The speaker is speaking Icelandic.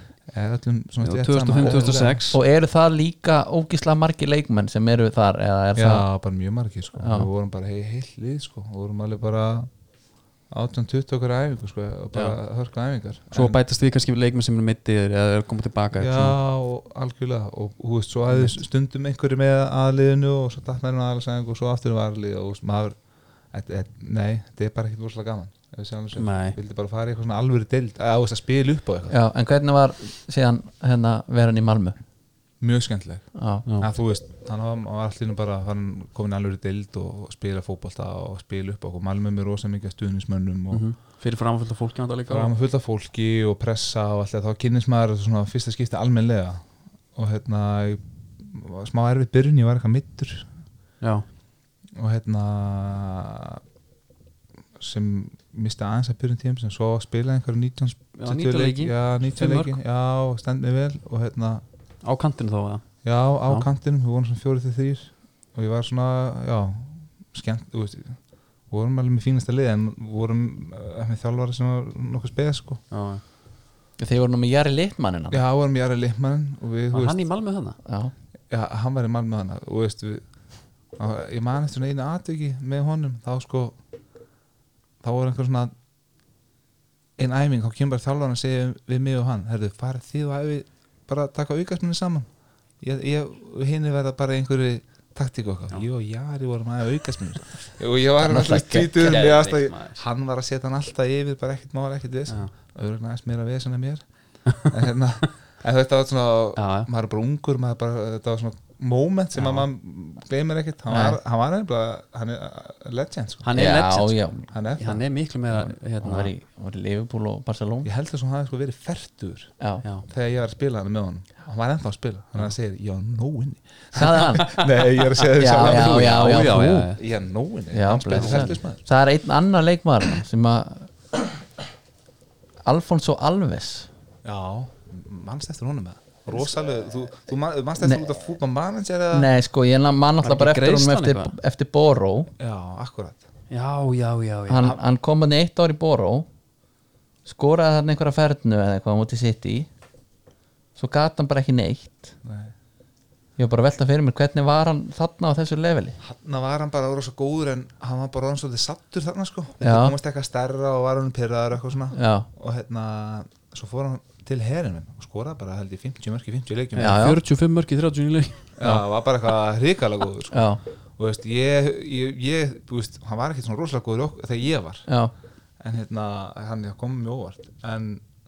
Er öllum svona Jú, stétt saman. 2005-2006 Og eru það líka ógislega margir leikmenn sem eru þar eða er Já, það bara mjög margir sko. Já. Við vorum bara heil, heil lið sko. Við vorum alveg bara 18-20 okkur æfingu sko, og bara hörka æfingar Svo En- bætast því kannski við leikmenn sem er mittir eða er komið tilbaka eitthvað svona. Já, og algjörlega og hú veist, svo aðeins stundum einhverju með aðliðinu og svo datt maður um aðalsæðing og svo aftur um aðlið og þú veist, maður et, et, nei, þetta er bara ekkert vorslega gaman ef við sjáum þessu, Nei. vildi bara fara í eitthvað svona alvöru deild að, að, að spila upp á eitthvað, Já, en hvernig var síðan hérna veran í Malmö? mjög skemmtileg Já, Já. að þú veist, hann var, hann var allir bara hann komin í alvöru deild og spila fótbolta og spila upp á okkur, Malmö með rosa mikið af stuðnismönnum Mhm. og mm -hmm. Fyrir framfylgta fólki hann líka fram fullt af fólki og pressa og allt það, þá kynnist maður svona fyrsta skipti almennlega og hérna ég var smá erfið byrjun, ég var eitthvað mittur Já, og hérna sem mista aðeins að byrjun tíum sem svo spilaði einhverju 19 Já, 19 leiki. já, 19 Fimm leiki, já, stend mig vel og hérna, á kantinu þá eða? já, á Já. kantinum við vorum svona fjórið til þrýr og ég var svona, já, skemmt þú veist, við vorum alveg með fínasta lið en við vorum eh, með þjálfari sem var nokkuð speð sko, Já, já. Þeir voru nú með Jari Littmannin já, við vorum Jari Lippmann og við, Var hann í Malmö þannig? Já, já, hann var í mann með hana og veist við og ég man eftir svona einu atviki með honum þá sko þá voru einhver svona einn æming, þá kemur bara þjálfarinn að segja við mig og hann, herðu, farið þið og æfi bara að taka aukastmunni saman ég, ég, henni verða bara í einhverju taktík okkar, ég og Jari vorum að aukastmunni og ég var Náttúrulega alltaf tvítur geðveikt, mér alltaf- maður. hann var að setja hann alltaf yfir bara ekkert mála, ekkert viss Já. auðvitað aðeins meira viss en að mér en, hérna, en þetta var svona Já, já. maður er bara ungur maður er bara, þetta var svona moment sem Já. að maður gleymir ekkert hann Nei. var, hann var nefnilega, hann er uh, legend sko. Hann er legend já, já. hann er Hann það, er miklu meira Hann hérna, var í, var í Liverpool og Barcelona ég held þess að hann hafði sko verið fertur Já, Já, þegar ég var að spila hann með honum hann var ennþá að spila, hann segir, ég er nóinni sagði hann nei, ég er að segja Já, þess já, að já, Já, já, já, þú. já. ég er nóinni, Já, hann bless. spilaði fertursmaður Það er einn annar leikmaður sem að Alfonso Alves já, mannst eftir honum með rosalega, þú, þú man- mannst eftir út af fútbol mannins er að, Nei, sko, ég man alltaf bara ekki eftir honum greiðslan eftir, eitthvað? eftir Boró já, akkurat já, já, já, já. hann, hann kom hann eitt ár í Boró skoraði hann einhverja fernu eða eitthvað á móti sitt í svo gat hann bara ekki neitt nei ég var bara að velta fyrir mér hvernig var hann þarna á þessu leveli Hanna var hann bara rosa góður en hann var bara orðinn svolítið sattur þarna sko Já. það komast eitthvað stærra og var hann pyrraður eitthvað svona Já, og hérna, svo fór hann til herin minn og skoraði bara held ég 50 mörki, 50 leikjum Já, já. 45 mörg í 30 leik Já, var bara eitthvað hrikalega góður sko. já, og þú veist, ég, ég, ég þú veist, hann var ekkert svona rosalega góður í okkur, þegar ég var já en hérna, hann kom mjög óvart en